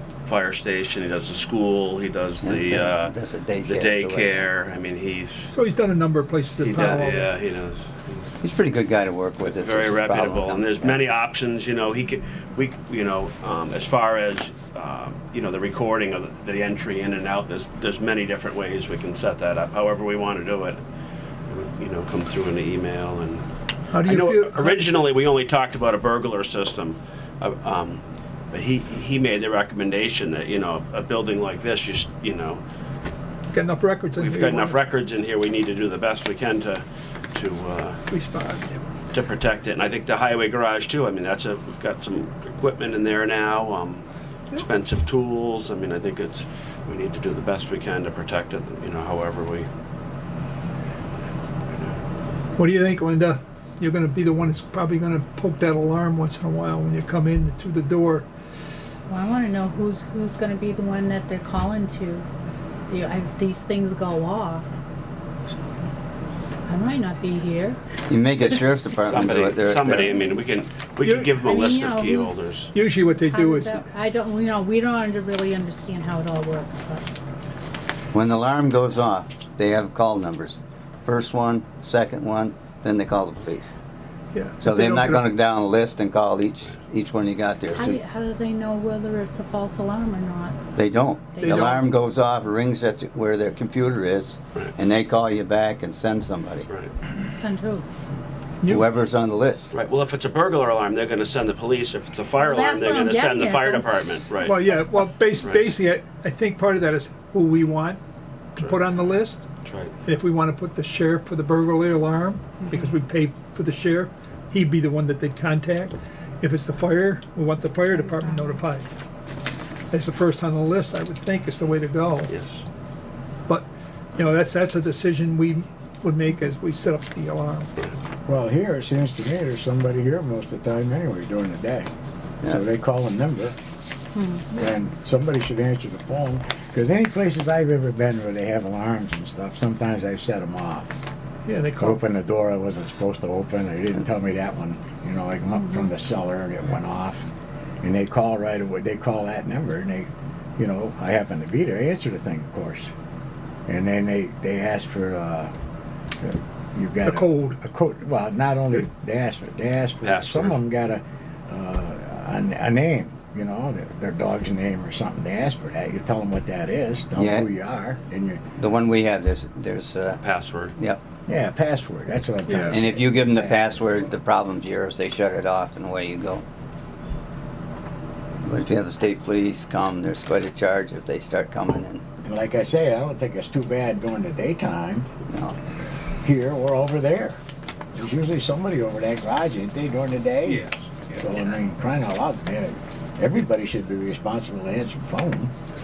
Fire Station, he does the school, he does the, uh, That's a the daycare. daycare. I mean, he's, So he's done a number of places he in does, Palo Alto. yeah, he knows. He's a pretty good guy to work with. It's Very just a problem reputable, and there's coming- many options, you know, he could, we, you know, um, as far as, um, you know, the recording of the the entry in and out, there's, there's many different ways we can set that up, however we want to do it. You know, come through in the email and. How do I know you feel? originally we only talked about a burglar system, uh, um, but he he made the recommendation that you know a building like this, you s- you know, Got enough records in here? we've got enough records in here. We need to do the best we can to to uh, Respond. to protect it. And I think the highway garage too. I mean, that's a we've got some equipment in there now, um, expensive tools. I mean, I think it's we need to do the best we can to protect it. You know, however we. What do you think, Linda? You're gonna be the one that's probably gonna poke that alarm once in a while when you come in through the door. Well, I want to know who's who's going to be the one that they're calling to. You know, if these things go off, I might not be here. You may get sheriff's department. to do it. Somebody, They're- somebody. I they're- mean, we can we You're- can give them a I mean, list you of know, key who's- holders. Usually what they How do does is, that- I don't. You know, we don't under- really understand how it all works. But When the alarm goes off, they have call numbers. First one, second one, then they call the police. yeah. So if they they're don't not get a- gonna go down a list and call each, each one you got there. how So do, how do they know whether it's a false alarm or not? They don't. They The don't. alarm goes off, rings at where their computer is, Right. and they call you back and send somebody. Right. Send who? You- Whoever's on the list. Right, well, if it's a burglar alarm, they're gonna send the police, if it's a fire Well, alarm, that's they're what I'm gonna send the getting at, fire though. department, right? Well, yeah, well, bas- Right. basically, I- I think part of that is who we want to Sure. put on the list. That's right. And if we want to put the sheriff for the burglary alarm, Mhm. because we pay for the sheriff, he'd be the one that they'd contact. If it's the fire, we want the fire department notified. That's the first on the list, I would think, is the way to go. Yes, But, you know, that's, that's a decision we would make as we set up the alarm. Well, here, it seems to me there's somebody here most of the time anyway during the day. Yeah. So they call a number. And somebody should answer the phone, because any places I've ever been where they have alarms and stuff, sometimes I've set them off. Yeah, they call, Opened the door I wasn't supposed to open, they didn't tell me that one, you know, I come up from the cellar and it went off. And they call right away, they call that number and they, you know, I happen to be there, I answer the thing, of course. And then they, they ask for, uh, you got The code. A code, well, not only, they asked for, they asked for, some Password. of them got a, uh, a, a name, you know, their, their dog's name or something, they asked for that, you tell them what that is, tell Yeah. them who you are, and you, The one we have, there's, there's, uh, password. yep. yeah, password, that's what I'm trying to Yeah. say. And if you give them the Password. password, the problem's yours. They shut it off and away you go. But if you have the state police come, there's quite a charge if they start coming in. And like I say, I don't think it's too bad during the daytime you know. here or over there. There's usually somebody over that garage, ain't they, during the day? Yes, So, I mean, crying out loud, man, everybody should be responsible to answer the phone.